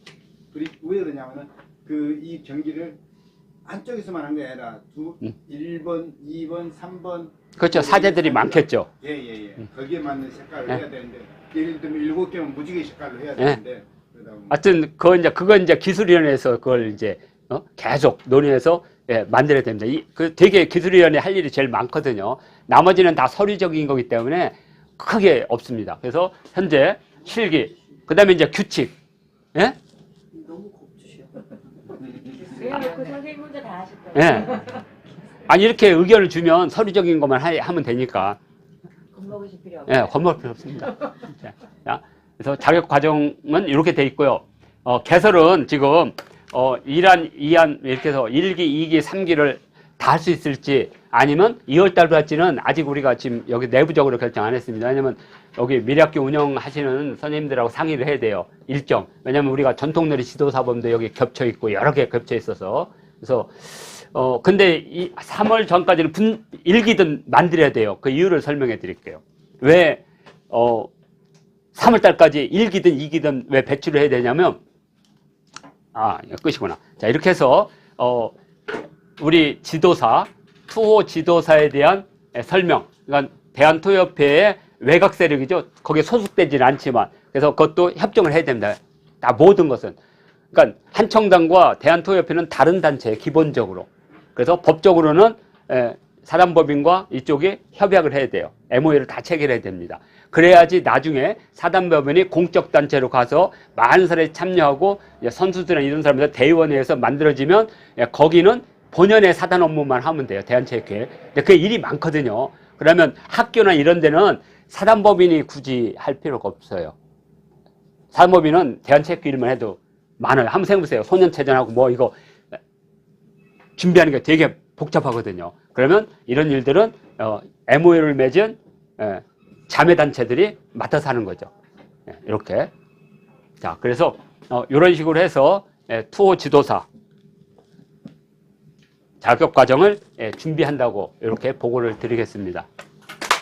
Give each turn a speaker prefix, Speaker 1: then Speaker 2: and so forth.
Speaker 1: 그리고 왜 그러냐면은 그 이 경기를 한쪽에서만 한 게 아니라 두
Speaker 2: 음.
Speaker 1: 1번, 2번, 3번
Speaker 2: 그렇죠. 사제들이 많겠죠.
Speaker 1: 예예예. 거기에 맞는 색깔을
Speaker 2: 예.
Speaker 1: 해야 되는데 예를 들면 일곱 개면 무지개 색깔로 해야
Speaker 2: 예.
Speaker 1: 되는데 그러다 보면
Speaker 2: 하여튼 그거 이제 그거 이제 기술위원회에서 그걸 이제 어? 계속 논의해서 예, 만들어야 됩니다. 이, 그 되게 기술위원회 할 일이 제일 많거든요. 나머지는 다 서류적인 거기 때문에 크게 없습니다. 그래서 현재 실기, 그 다음에 이제 규칙, 예?
Speaker 3: 선생님 다 하실 거예요.
Speaker 2: 예. 아니 이렇게 의견을 주면 서류적인 것만 하, 하면 되니까
Speaker 3: 겁먹으실 필요 없어요.
Speaker 2: 예, 겁먹을 필요 없습니다. 자, 자, 그래서 자격 과정은 이렇게 돼 있고요. 어, 개설은 지금 어, 1안, 2안 이렇게 해서 1기, 2기, 3기를 다 할 수 있을지 아니면 2월 달까지는 아직 우리가 지금 여기 내부적으로 결정 안 했습니다. 왜냐면 여기 미래학교 운영하시는 선생님들하고 상의를 해야 돼요. 일정. 왜냐면 우리가 전통놀이 지도사범도 여기 겹쳐 있고 여러 개 겹쳐 있어서 그래서 어 근데 이 3월 전까지는 분 일기든 만들어야 돼요. 그 이유를 설명해 드릴게요. 왜 어 3월 달까지 일기든 이기든 왜 배출을 해야 되냐면 아, 끝이구나. 자, 이렇게 해서 어 우리 지도사 투호 지도사에 대한 에, 설명. 그러니까 대한토협회의 외곽 세력이죠. 거기에 소속되지는 않지만 그래서 그것도 협정을 해야 됩니다. 다 모든 것은. 그러니까 한청당과 대한토협회는 다른 단체 기본적으로. 그래서 법적으로는 에, 사단법인과 이쪽이 협약을 해야 돼요. MOU를 다 체결해야 됩니다. 그래야지 나중에 사단법인이 공적 단체로 가서 많은 사람이 참여하고 선수들이나 이런 사람들 대의원회에서 만들어지면 예, 거기는 본연의 사단 업무만 하면 돼요. 대한체육회. 근데 그 일이 많거든요. 그러면 학교나 이런 데는 사단법인이 굳이 할 필요가 없어요. 사단법인은 대한체육회 일만 해도 많아요. 한번 생각해보세요. 소년체전하고 뭐 이거 준비하는 게 되게 복잡하거든요. 그러면 이런 일들은 어, MOU를 맺은 예, 자매 단체들이 맡아서 하는 거죠. 예, 이렇게. 자, 그래서 어, 이런 식으로 해서 예, 투어 지도사 자격 과정을 예, 준비한다고 이렇게 보고를 드리겠습니다.